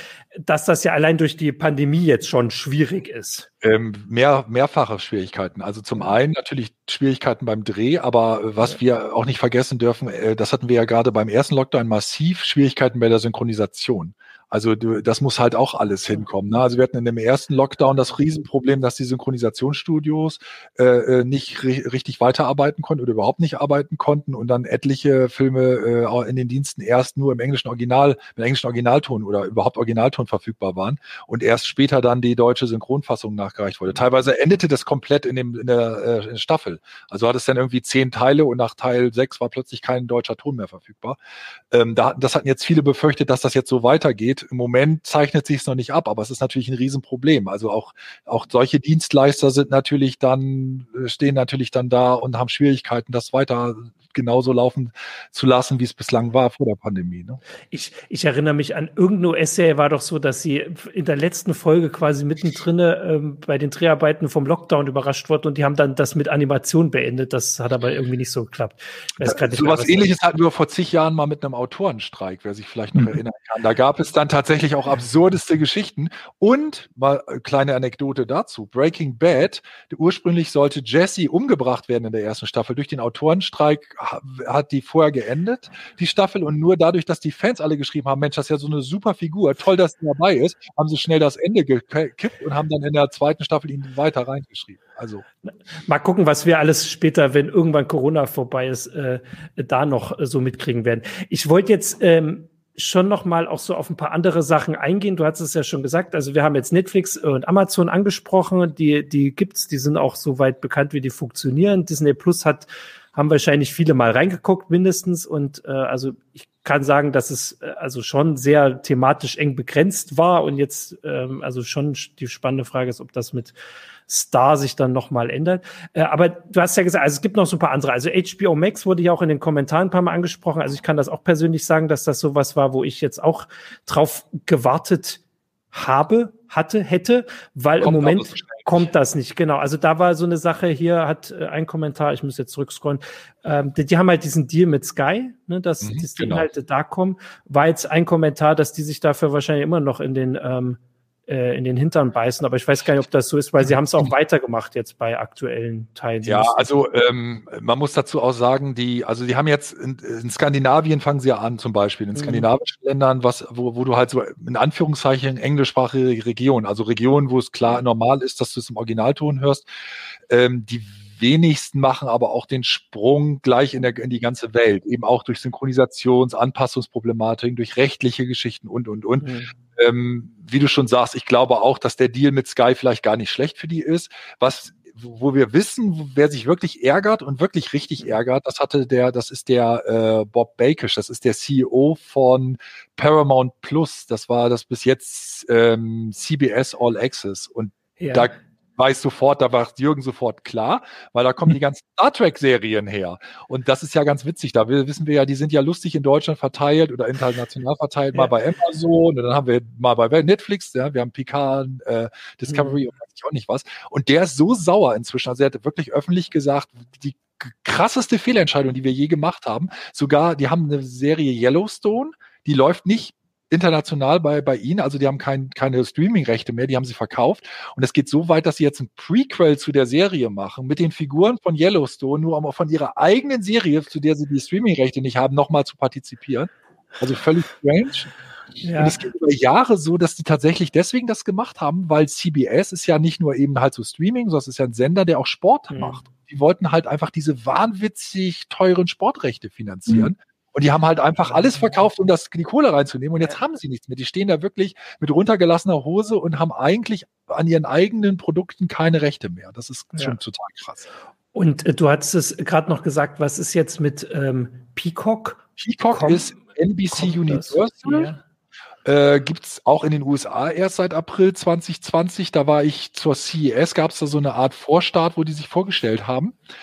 dass das ja allein durch die Pandemie jetzt schon schwierig ist. Ähm, mehr, mehrfache Schwierigkeiten. Also zum einen natürlich Schwierigkeiten beim Dreh, aber was wir auch nicht vergessen dürfen, äh, das hatten wir ja gerade beim ersten Lockdown massiv Schwierigkeiten bei der Synchronisation. Also du, das muss halt auch alles hinkommen. Ne? Also wir hatten in dem ersten Lockdown das Riesenproblem, dass die Synchronisationsstudios äh, äh nicht ri richtig weiterarbeiten konnten oder überhaupt nicht arbeiten konnten und dann etliche Filme äh, in den Diensten erst nur im englischen Original, mit englischen Originalton oder überhaupt Originalton verfügbar waren und erst später dann die deutsche Synchronfassung nachgereicht wurde. Teilweise endete das komplett in, dem, in der äh, Staffel. Also hat es dann irgendwie zehn Teile und nach Teil sechs war plötzlich kein deutscher Ton mehr verfügbar. Ähm, da, das hatten jetzt viele befürchtet, dass das jetzt so weitergeht geht. Im Moment zeichnet sich es noch nicht ab, aber es ist natürlich ein Riesenproblem. Also auch, auch solche Dienstleister sind natürlich dann, äh, stehen natürlich dann da und haben Schwierigkeiten, das weiter genauso laufen zu lassen, wie es bislang war vor der Pandemie. Ne? Ich, ich erinnere mich an irgendeine US-Serie war doch so, dass sie in der letzten Folge quasi mittendrin ähm, bei den Dreharbeiten vom Lockdown überrascht wurden und die haben dann das mit Animation beendet. Das hat aber irgendwie nicht so geklappt. So was ähnliches hatten wir vor zig Jahren mal mit einem Autorenstreik, wer sich vielleicht noch mhm. erinnern kann. Da gab es dann tatsächlich auch absurdeste Geschichten und mal äh, kleine Anekdote dazu. Breaking Bad, ursprünglich sollte Jesse umgebracht werden in der ersten Staffel. Durch den Autorenstreik hat die vorher geendet, die Staffel, und nur dadurch, dass die Fans alle geschrieben haben, Mensch, das ist ja so eine super Figur, toll, dass er dabei ist, haben sie schnell das Ende gekippt und haben dann in der zweiten Staffel ihn weiter reingeschrieben. Also. Mal gucken, was wir alles später, wenn irgendwann Corona vorbei ist, äh, da noch so mitkriegen werden. Ich wollte jetzt ähm, schon noch mal auch so auf ein paar andere Sachen eingehen. Du hast es ja schon gesagt. Also wir haben jetzt Netflix und Amazon angesprochen. Die, die gibt's. Die sind auch so weit bekannt, wie die funktionieren. Disney Plus hat haben wahrscheinlich viele mal reingeguckt mindestens und äh, also ich kann sagen, dass es äh, also schon sehr thematisch eng begrenzt war und jetzt ähm, also schon die spannende Frage ist, ob das mit Star sich dann nochmal ändert. Äh, aber du hast ja gesagt, also es gibt noch so ein paar andere. Also HBO Max wurde ja auch in den Kommentaren ein paar Mal angesprochen. Also ich kann das auch persönlich sagen, dass das sowas war, wo ich jetzt auch drauf gewartet habe, hatte, hätte, weil Kommt im Moment kommt das nicht, genau. Also da war so eine Sache, hier hat äh, ein Kommentar, ich muss jetzt zurückscrollen, ähm, die, die, haben halt diesen Deal mit Sky, ne, dass, mhm, dass die genau. Inhalte da kommen. War jetzt ein Kommentar, dass die sich dafür wahrscheinlich immer noch in den ähm, äh, in den Hintern beißen, aber ich weiß gar nicht, ob das so ist, weil sie haben es auch weitergemacht jetzt bei aktuellen Teilen. Ja, also ähm, man muss dazu auch sagen, die, also die haben jetzt in, in Skandinavien fangen sie ja an, zum Beispiel in mhm. skandinavischen Ländern, was, wo, wo du halt so in Anführungszeichen englischsprachige Region, also Regionen, wo es klar normal ist, dass du es im Originalton hörst, ähm, die wenigsten machen aber auch den Sprung gleich in, der, in die ganze Welt, eben auch durch Synchronisations-, Anpassungsproblematiken, durch rechtliche Geschichten und, und, und. Mhm. Ähm, wie du schon sagst, ich glaube auch, dass der Deal mit Sky vielleicht gar nicht schlecht für die ist. Was wo wir wissen, wer sich wirklich ärgert und wirklich richtig ärgert, das hatte der, das ist der äh, Bob Bakish, das ist der CEO von Paramount Plus. Das war das bis jetzt ähm, CBS All Access und ja. da weiß sofort, da war Jürgen sofort klar, weil da kommen die ganzen Star Trek-Serien her. Und das ist ja ganz witzig. Da wissen wir ja, die sind ja lustig in Deutschland verteilt oder international verteilt, ja. mal bei Amazon, und dann haben wir mal bei Netflix, ja, wir haben Picard, äh, Discovery mhm. und weiß ich auch nicht was. Und der ist so sauer inzwischen. Also er hat wirklich öffentlich gesagt, die krasseste Fehlentscheidung, die wir je gemacht haben. Sogar, die haben eine Serie Yellowstone, die läuft nicht international bei, bei ihnen. Also die haben kein, keine Streaming-Rechte mehr, die haben sie verkauft. Und es geht so weit, dass sie jetzt ein Prequel zu der Serie machen, mit den Figuren von Yellowstone, nur um von ihrer eigenen Serie, zu der sie die Streaming-Rechte nicht haben, nochmal zu partizipieren. Also völlig strange. Ja. Und es geht über Jahre so, dass die tatsächlich deswegen das gemacht haben, weil CBS ist ja nicht nur eben halt so Streaming, sondern es ist ja ein Sender, der auch Sport mhm. macht. Die wollten halt einfach diese wahnwitzig teuren Sportrechte finanzieren. Mhm. Und die haben halt einfach alles verkauft, um das, die Kohle reinzunehmen. Und jetzt haben sie nichts mehr. Die stehen da wirklich mit runtergelassener Hose und haben eigentlich an ihren eigenen Produkten keine Rechte mehr. Das ist schon ja. total krass. Und äh, du hattest es gerade noch gesagt, was ist jetzt mit ähm, Peacock? Peacock Komm, ist NBC Universal. Äh, Gibt es auch in den USA erst seit April 2020. Da war ich zur CES, gab es da so eine Art Vorstart, wo die sich vorgestellt haben.